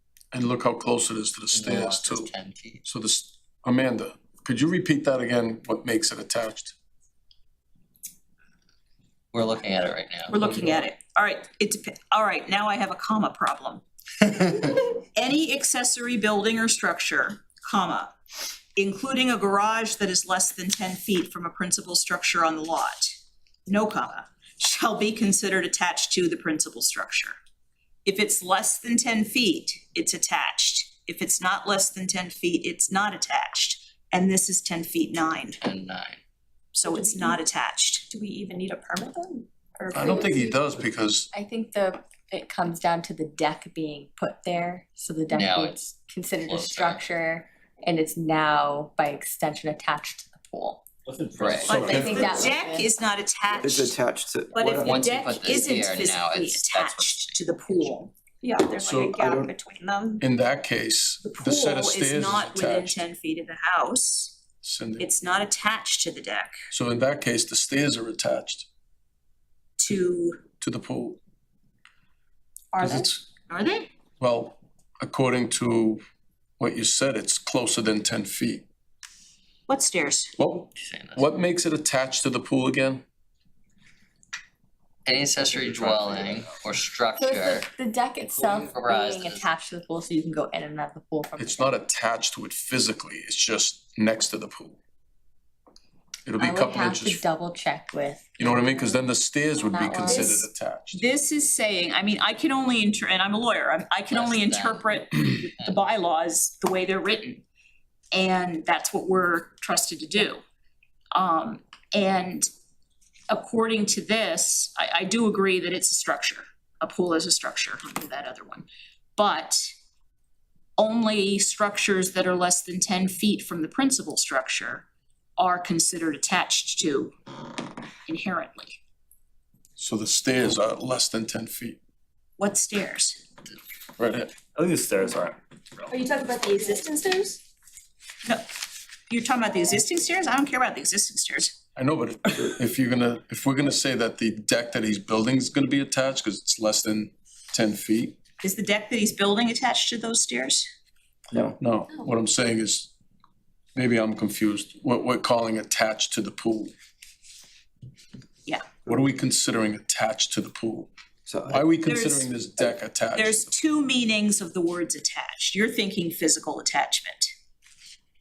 And look how close it is to the stairs Lock is too. Ten feet. So this, Amanda, could you repeat that again, what makes it attached? We're looking at it right now. We're looking at it. All right, it's, all right, now I have a comma problem. Any accessory building or structure, comma, including a garage that is less than ten feet from a principal structure on the lot, no comma, shall be considered attached to the principal structure. If it's less than ten feet, it's attached. If it's not less than ten feet, it's not attached. And this is ten feet nine, Ten nine. so it's not attached. Do we even need a permit then? Or- I don't think he does because, I think the, it comes down to the deck being put there, so the deck Now was considered a closer. structure and it's now by extension attached to the pool. Right. But So if the if that- deck is not It's attached, attached to. but if the Once you deck put this isn't here, now physically it's- that's attached to the pool, Yeah, there's So, I like a gap don't- between them. in that case, the the pool set of stairs is is not within attached. ten feet of the house. Cindy. It's not attached to the deck, So in that case, the stairs are attached to, to the pool. Are 'Cause they? it's- are they? Well, according to what you said, it's closer than ten feet. What stairs? Well, She's saying this. what makes it attached to the pool again? Any accessory dwelling or So it's structure, the, the deck itself garage being is- attached to the pool, so you can go in and out of the pool from the It's deck. not attached to it physically, it's just next to the pool. It'll be I a would couple have to inches, double check with, you know what I mean? Cause then the stairs would be That one. considered This- attached. This is saying, I mean, I can only inter, and I'm a lawyer, I'm, I can only Less than. interpret the bylaws the way they're written. And that's what we're trusted to do. Um, and according to this, I, I do agree that it's a structure. A pool is a structure under that other one. But only structures that are less than ten feet from the principal structure are considered attached to inherently. So the stairs are less than ten feet, What stairs? right here. I think the stairs aren't. Are you talking about the existing stairs? You're talking about the existing stairs? I don't care about the existing stairs. I know, but if- if you're gonna, if we're gonna say that the deck that he's building is gonna be attached, cause it's less than ten feet. Is the deck that he's building attached to those stairs? No. No, what I'm saying is, maybe I'm confused, what we're calling attached to the pool. Yeah. What are we considering attached to the pool? So Why are we There's- considering this deck attached? There's two meanings of the words attached. You're thinking physical attachment.